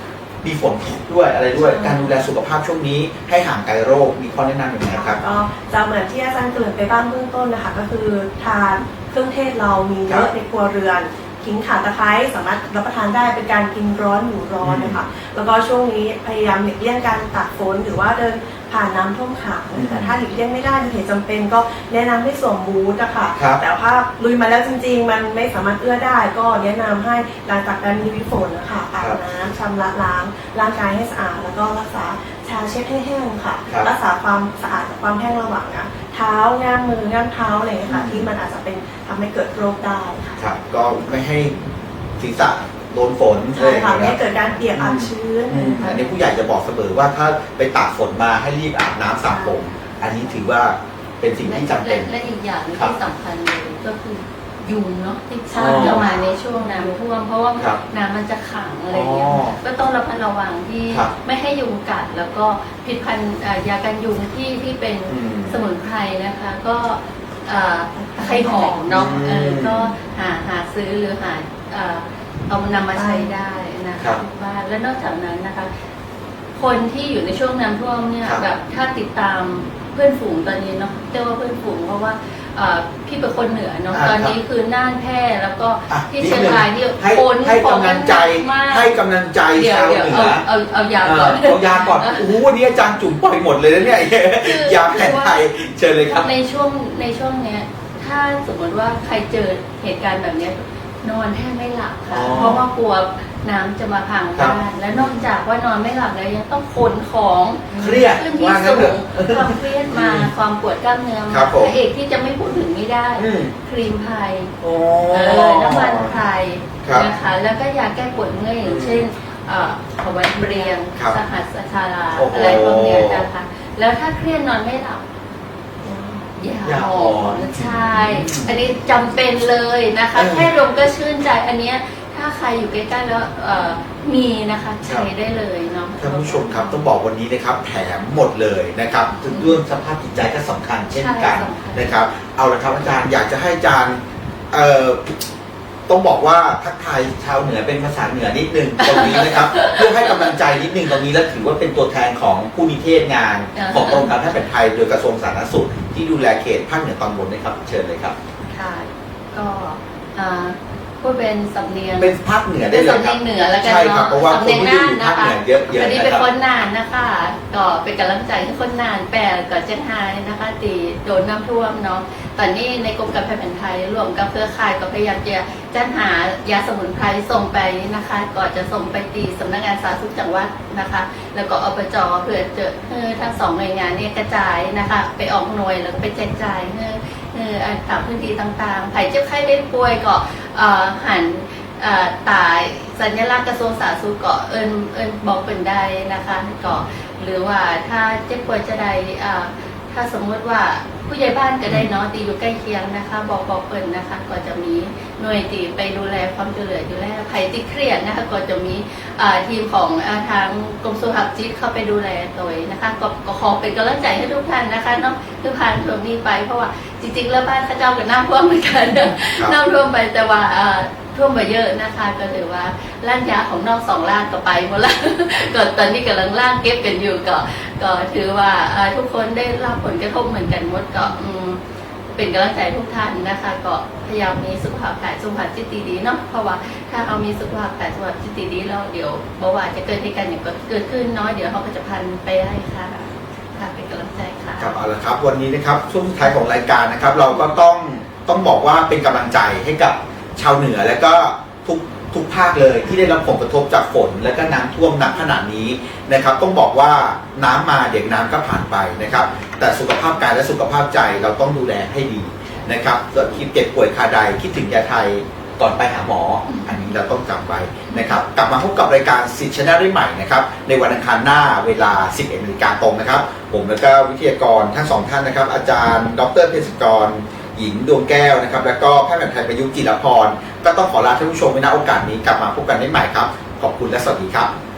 มีฝนตกด้วยอะไรด้วย การดูแลสุขภาพช่วงนี้ให้ห่างไกลโรค มีข้อแนะนำอย่างไรครับ ก็จะเหมือนที่อาจารย์เกริ่นไปบ้างเบื้องต้นนะคะ ก็คือทานเครื่องเทศเรามีเยครัอะบในครัวเรือนขิงข่าตะไคร้สามารถรับประทานได้เป็นการกินร้อนอยู่ร้อนนะคะแล้วก็ช่วงนี้พยายามหลีกเลี่ยงการตากฝนหรือว่าเดิน ผ่านน้ำท่วมขังอืมแต่ถ้าหลีกเลี่ยงไม่ได้มีเหตุจำเป็นก็แนะนำให้สวมบูทนะคะครับ แต่ถ้าลุยมาแล้วจริง ๆ มันไม่สามารถเอื้อได้ ก็แนะนำให้หลังจากการมีวิฝนนะคะอาบน้ำชำระล้างร่างกายให้สะอาด แล้วก็รักษาชาเช็ดให้แห้งค่ะ ครับรักษาความสะอาดกับความแห้งระหว่างนะเท้าง่ามมือง่ามเท้าอะไรอย่างเงี้ยค่ะอืม ที่มันอาจจะเป็นทำให้เกิดโรคได้ค่ะ ครับ ก็ไม่ให้ศีรษะ โดนฝนใช่ค่ะอะไรไม่อย่างให้เงี้ยเกิดการเปียกอับชื้นอืมอันนี้ผู้ใหญ่จะบอกเสมอว่าถ้าไปตากฝนมาให้รีบอาบน้ำสระผม อันนี้ถือว่าเป็นสิ่งที่จำเป็น และและอีกอย่างหนึงครับที่สำคัญเลยก็คือยุงเนาะที่ใช่จะมาในช่วงน้ำท่วม เพราะว่าครับน้ำมันจะขังอะไรอย่างเงี้ยอ๋อก็ต้องระมัดระวังที่ครับไม่ให้ยุงกัด แล้วก็ผลิดพันธุ์อ่ายากันยุงที่ที่เป็นอืมสมุนไพรนะคะ ก็อ่าตะไคร้หอมเนาะอืม เออก็หาหาซื้อหรือหาอ่า เอามานำมาใช้ได้นะครัคะบทุกบ้านและนอกจากนั้นนะคะ คนที่อยู่ในช่วงน้ำท่วมเนี่ยครับแบบถ้าติดตามเพื่อนฝูงตอนนี้เนาะเรียกว่าเพื่อนฝูงเพราะว่าเอ่อพี่เป็นคนเหนือเนาะอ่าตอนนี้คือน่านแพร่แล้วก็อะที่นิดเชียงนึงรายที่ให้ฝนให้ตกกำลังใจ มากให้กำลังใจเดี๋ยวชาวเดี๋ยวเหนืเอาอเอาเอายาเอก่อนอเอายาก่อนโอ้โหวันนี้อาจารย์จุ๋มปล่อยหมดเลยนะเนี่ยคือยาแผนไทยเชิญเลยครับ ในช่วงในช่วงเนี้ย ถ้าสมมติว่าใครเจอเหตุการณ์แบบเนี้ย นอนแทบไม่หลับค่ะ อ๋อเพราะว่ากลัวน้ำจะมาพังครับบ้านและนอกจากว่านอนไม่หลับแล้วยังต้องขนของเครียดขึ้นที่ว่างั้สูนเถอะ งความเครียดมาความปวดกล้ามเนื้อครัมาบผม พระเอกที่จะไม่พูดถึงไม่ได้ อืมครีมไพรโอ้ เออน้ำมันไพรครับนะคะ แล้วก็ยาแก้ปวดเมื่อยอย่างเช่นเอ่อขวัญเรียงครับสหัสชาราโอ้โห อะไรพวกเนี้ยนะคะแล้วถ้าเครียดนอนไม่หลับ ยายาหอ่ออนมใช่ อันนี้จำเป็นเลยนะคะ เออแค่ดมก็ชื่นใจอันเนี้ยถ้าใครอยู่ใกล้ๆแล้วเอ่อมีนะคะใช้ได้เลยเนาะ ท่านผู้ชมครับต้องบอกวันนี้นะครับแถมหมดเลยนะครับถึงเรื่องสภาพจิตใจก็สำคัญเช่นกันใช่สำคัญ นะครับ เอาละครับอาจารย์อยากจะให้อาจารย์เอ่อ ต้องบอกว่าทักทายชาวเหนือเป็นภาษาเหนือนิดนึงตรงนี้นะครับ เพื่อให้กำลังใจนิดนึงตรงนี้และถือว่าเป็นตัวแทนของผู้นิเทศงานของกรมการแพทย์แผนไทยโดยกระทรวงสาธารณสุขที่ดูแลเขตภาคเหนือตอนบนนะครับเชิญเลยครับ ค่ะ ก็อ่า พูดเป็นสำเนียงเป็นภาคเหนือได้เป็นเลยสำครัเนีบยงเหนือแล้วกันใช่ครับเนาะเพราะว่าสำเนียงคนที่น่านอยู่นะภาคคะเหนือเยอะๆอันนี้นะเป็นครับคนน่านนะคะ ก็เป็นกำลังใจให้คนน่านแปลก็เจียงไฮ้นะคะตีโดนน้ำท่วมเนาะตอนนี้ในกรมการแพทย์แผนไทยร่วมกับเครือข่ายก็พยายามจะจัดหายาสมุนไพรส่งไปนะคะ ก็จะส่งไปตีสำนักงานสาธารณสุขจังหวัดนะคะ แล้วก็อบจเพื่อจะให้ทั้งสองหน่วยงานเนี่ยกระจายนะคะ ไปออกหน่วยแล้วก็ไปแจกจ่ายให้ให้อ่าตามพื้นที่ต่างๆใครเจ็บไข้ได้ป่วยก็เอ่อ หันตายสัญลักษณ์กระทรวงสาธารณสุขก็เอินเอินบอกเป็นได้นะคะก็หรือว่าถ้าเจ็บป่วยจะได้ถ้าสมมติว่าผู้ใหญ่บ้านก็ได้เนาะตีอยู่ใกล้เคียงนะคะ บอกบอกเปิ่นนะคะก็จะมีหน่วยตีไปดูแลความช่วยเหลือดูแลภัยที่เครียดนะคะก็จะมีอ่าทีมของอาทางกรมสุขภาพจิตเข้าไปดูแลโดยนะคะก็ก็ขอเป็นกำลังใจให้ทุกท่านนะคะเนาะทุกผ่านช่วงนี้ไป เพราะว่าจริงๆแล้วบ้านข้าเจ้ากับน้ำท่วมเหมือนกันเนอะครับน้ำท่วมไปแต่ว่าเอ่อท่วมไปเยอะนะคะก็ถือว่าล้านยาของนอกสองล้านก็ไปหมดแล้วก็ตอนนี้กำลังล่างเก็บกันอยู่ก็ก็ถือว่าเอ่อทุกคนได้รับผลกระทบเหมือนกันหมดก็เป็นกำลังใจทุกท่านนะคะ ก็พยายามมีสุขภาพกายสุขภาพจิตดีเนาะเพราะว่าถ้าเรามีสุขภาพกายสุขภาพจิตดีแล้วเดี๋ยวเบาหวานจะเกิดเหตุการณ์อย่างก็เกิดขึ้นเนาะเดี๋ยวเขาก็จะพันไปได้ค่ะค่ะเป็นกำลังใจค่ะครับเอาละครับวันนี้นะครับช่วงสุดท้ายของรายการนะครับ เราก็ต้องต้องบอกว่าเป็นกำลังใจให้กับชาวเหนือและก็ทุก ทุกภาคเลยที่ได้รับผลกระทบจากฝนและก็น้ำท่วมหนักขนาดนี้นะครับ ต้องบอกว่าน้ำมาเดี๋ยวน้ำก็ผ่านไปนะครับ แต่สุขภาพกายและสุขภาพใจเราต้องดูแลให้ดีนะครับเกิดคิดเจ็บป่วยคาใดคิดถึงยาไทยก่อนไปหาหมอ อันนี้เราต้องจำไว้นะครับ กลับมาพบกับรายการสิทธิ์ชนะได้ใหม่นะครับ ในวันอังคารหน้าเวลา 11นาฬิกาตรงนะครับ ผมและก็วิทยากรทั้งสองท่านนะครับ อาจารย์ ดรเภสัชกร หญิงดวงแก้วนะครับ แล้วก็แพทย์แผนไทยประยุกต์จิรพร ก็ต้องขอลาท่านผู้ชมไว้ณโอกาสนี้กลับมาพบกันได้ใหม่ครับ ขอบคุณและสวัสดีครับ